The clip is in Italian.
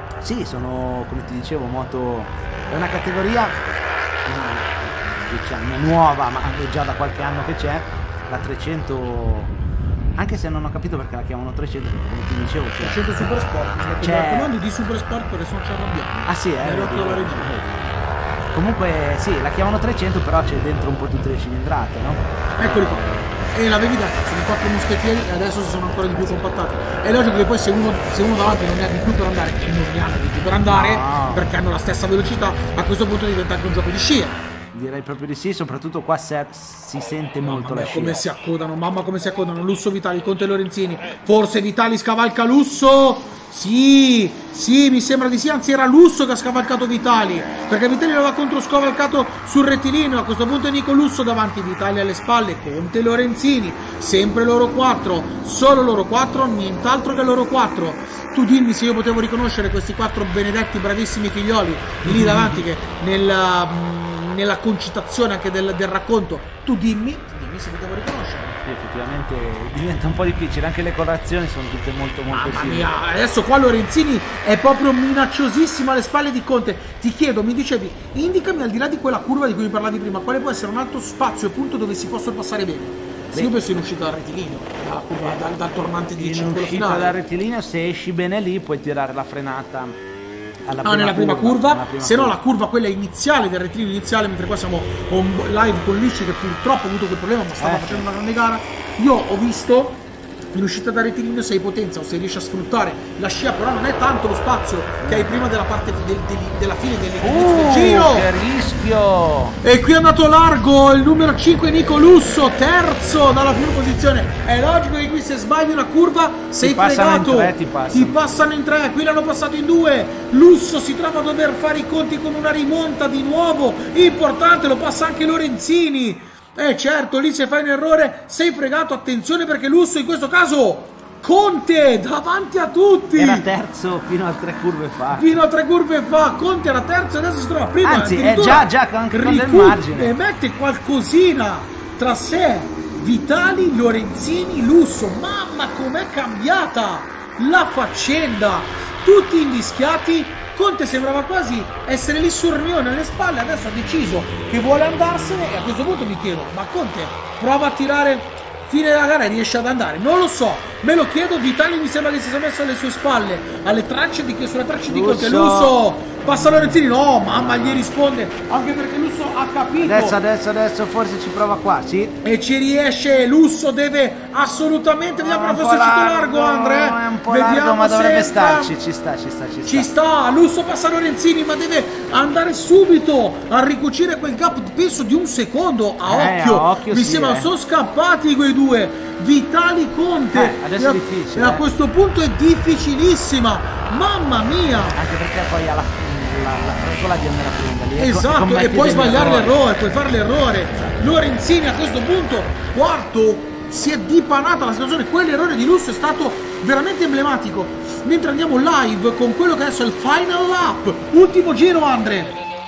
Sì, sono, come ti dicevo, moto... È una categoria, eh, diciamo, nuova, ma è già da qualche anno che c'è. La 300... Anche se non ho capito perché la chiamano 300, come ti dicevo, c'è... 100 Super Sport mi C'è- raccomando di Super Sport perché se no ci arrabbiamo Ah sì, mi eh, regia Comunque sì, la chiamano 300, però c'è dentro un po' tutte le cilindrate, no? Eccoli qua. E l'avevi detto, sono quattro moschettieri e adesso si sono ancora di più compattati. È logico che poi se uno, se uno davanti non ne ha di più per andare, e non ne hanno di più per andare, No. perché hanno la stessa velocità, a questo punto diventa anche un gioco di scie. Direi proprio di sì, soprattutto qua se- si sente molto Mamma la mia, come si accodano, mamma come si accodano. Lusso Vitali, Conte Lorenzini. Forse Vitali scavalca Lusso. Sì, sì, mi sembra di sì, anzi era Lusso che ha scavalcato Vitali, perché Vitali l'aveva controscavalcato sul rettilineo, a questo punto è Nico Lusso davanti, Vitali alle spalle, Conte Lorenzini, sempre loro quattro, solo loro quattro, nient'altro che loro quattro. Tu dimmi se io potevo riconoscere questi quattro benedetti, bravissimi figlioli lì davanti che nella, nella concitazione anche del, del racconto, tu dimmi, dimmi se potevo riconoscere. Sì, effettivamente diventa un po' difficile, anche le colorazioni sono tutte molto molto Mamma simili. mia, adesso qua Lorenzini è proprio minacciosissimo alle spalle di Conte. Ti chiedo, mi dicevi, indicami al di là di quella curva di cui mi parlavi prima, quale può essere un altro spazio e punto dove si possono passare bene? Se io penso in uscita dal rettilineo, curva, dal, dal tornante di In circolo uscita finale. dal rettilineo, se esci bene lì, puoi tirare la frenata alla No, nella prima curva, alla prima se no curva. la curva quella iniziale del rettilineo iniziale, mentre qua siamo on live con Lisci che purtroppo ha avuto quel problema ma stava Eh, facendo una grande gara. Io ho visto in uscita dal rettilineo se hai potenza o se riesci a sfruttare la scia, però non è tanto lo spazio che hai prima della parte del- del- della fine del Uh, giro. che rischio! E qui è andato largo il numero 5 Nico Lusso, terzo dalla prima posizione. È logico che qui se sbagli una curva sei in fregato. tre, ti passano. passano in tre, qui l'hanno passato in due. Lusso si trova a dover fare i conti con una rimonta di nuovo. Importante, lo passa anche Lorenzini. Eh certo, lì se fai un errore sei fregato, attenzione perché Lusso in questo caso Conte davanti a tutti. Era terzo fino a tre curve fa. Fino a tre curve fa, Conte era terzo e adesso si trova prima. Anzi, è addirittura già- già anche con del margine. E mette qualcosina tra sé, Vitali, Lorenzini, Lusso. Mamma com'è cambiata la faccenda! Tutti invischiati. Conte sembrava quasi essere lì sul rione alle spalle, adesso ha deciso che vuole andarsene e a questo punto mi chiedo, ma Conte prova a tirare fine della gara e riesce ad andare? Non lo so, me lo chiedo, Vitali mi sembra che si sia messo alle sue spalle, alle tracce di, sulle tracce di Conte. Lusso. Passa Lorenzini, no, mamma gli risponde, anche perché Lusso ha capito. Adesso, adesso, adesso forse ci prova qua, sì. E ci riesce, Lusso deve assolutamente, vediamo però fosse uscito largo, largo Andre. È un po' vediamo largo, ma dovrebbe starci. Ci sta, ci sta, ci sta. Ci sta, Lusso passa Lorenzini, ma deve andare subito a ricucire quel gap, penso di un secondo, a Eh, occhio. a occhio Mi sì, sembra eh. sono scappati quei due. Vitali Conte. Eh, adesso è difficile, E a eh. questo punto è difficilissima. Mamma mia. Anche perché poi ha la, la, la fregola di andare a prenderli. e co- Esatto, e commetti puoi sbagliare l'errore, puoi fare l'errore. Lorenzini a questo punto, quarto, si è dipanata la situazione. Quell'errore di Lusso è stato veramente emblematico. Mentre andiamo live con quello che adesso è il final lap, ultimo giro, Andre.